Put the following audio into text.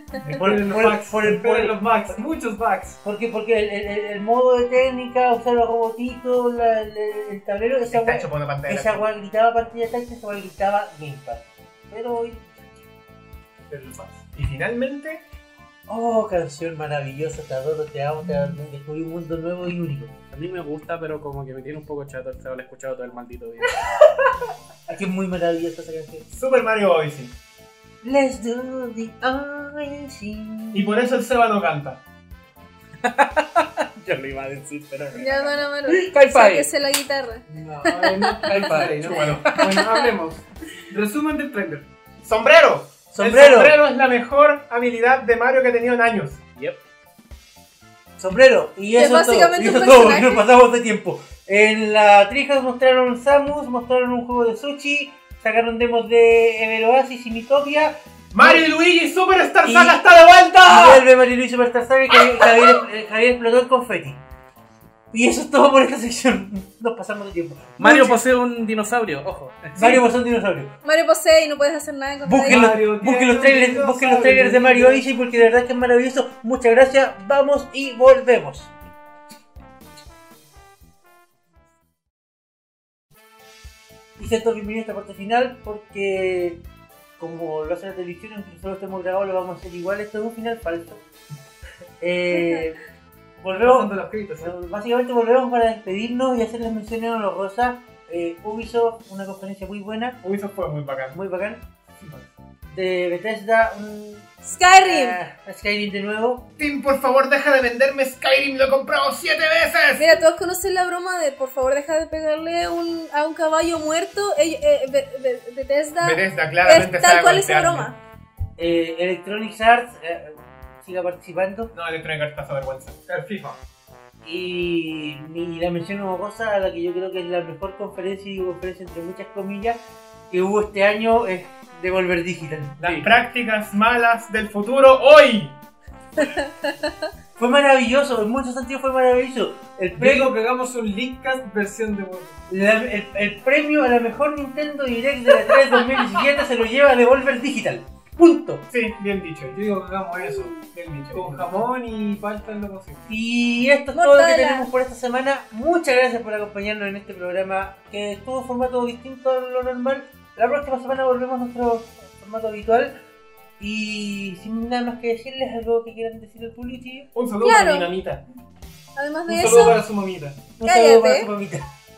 Esperen los por- bugs, por el, por esperen el- los bugs, muchos bugs. porque porque el, el- el- el modo de técnica, usar los robotitos, la- el, el- el tablero, esa Está weá, hecho por una pantalla. esa weá gritaba partida táctica, esa weá gritaba gamepad. Pero hoy. Y finalmente, Oh, canción maravillosa, te adoro, te amo, te adoro. Descubrí un mundo nuevo y único. A mí me gusta, pero como que me tiene un poco chato el haber escuchado todo el maldito día. Es Ah, que es muy maravillosa esa canción. Super Mario Odyssey. Let's do the Odyssey. Y por eso el Seba no canta. Yo lo iba a decir, pero. ya van a mano. Bye, bye. Sáquese la guitarra. No, ay, no, ay, padre, no. Bueno, bueno, hablemos. Resumen del trailer. ¡Sombrero! El Sombrero, sombrero es la mejor habilidad de Mario que ha tenido en años. Yep. sombrero. Y Que eso es todo, básicamente y eso un es todo, porque personaje. nos pasamos de tiempo. En la Treehouse mostraron Samus, mostraron un juego de sushi, sacaron demos de Ever Oasis y Mitopia. ¡Mario y Luigi Superstar Y- Saga está de Y vuelta! vuelve Mario Luis Superstar Saga y Javier, Javier, Javier explotó el eh, confeti. Y eso es todo por esta sección. Nos pasamos de tiempo. Mario posee un dinosaurio, ojo. Mario pasó un dinosaurio. Mario posee y no puedes hacer nada en contra de Busquen los, Mario busquen tiene los un trailers, dinosaurio. busquen los trailers de Mario Odyssey porque de verdad que es maravilloso. Muchas gracias, vamos y volvemos. Y sean todos bienvenidos a esta parte final porque como lo hace la televisión, aunque nosotros estemos grabados, lo vamos a hacer igual, esto es un final falso. Eh, volvemos. Pasando los créditos. ¿eh? Básicamente volvemos para despedirnos y hacer las menciones honorosas. Eh, Ubisoft, una conferencia muy buena, Ubisoft fue muy bacán. muy bacán. De Bethesda, un Skyrim. Ah, Skyrim de nuevo. Tim, por favor, deja de venderme Skyrim, lo he comprado siete veces. Mira, todos conocen la broma de por favor deja de pegarle un- a un caballo muerto. Ell- eh, Be- Be- Bethesda Bethesda es claramente tal sabe cual esa golpearme. broma. Eh, Electronic Arts eh, siga participando. No, Electronic Arts pasó vergüenza. El FIFA. Y, y la mención cosa a la que yo creo que es la mejor conferencia y conferencia entre muchas comillas que hubo este año es Devolver Digital. Las Sí. prácticas malas del futuro hoy. Fue maravilloso, en muchos sentidos fue maravilloso. El premio, Digo que hagamos un Leakcast versión de World. la- el, el premio a la mejor Nintendo Direct de la E 3 2017 se lo lleva Devolver Digital. Punto. Sí, bien dicho. Yo digo que hagamos eso. Bien dicho. Con jamón y falta en lo posible. Y esto es todo lo que Mortadela. tenemos por esta semana. Muchas gracias por acompañarnos en este programa que estuvo en formato distinto a lo normal. La próxima semana volvemos a nuestro formato habitual. Y sin nada más que decirles, algo que quieran decir al público. chiquillos? Un saludo Claro. para mi mamita. Además Un de saludo eso, para su mamita. Un saludo para Cállate. su mamita.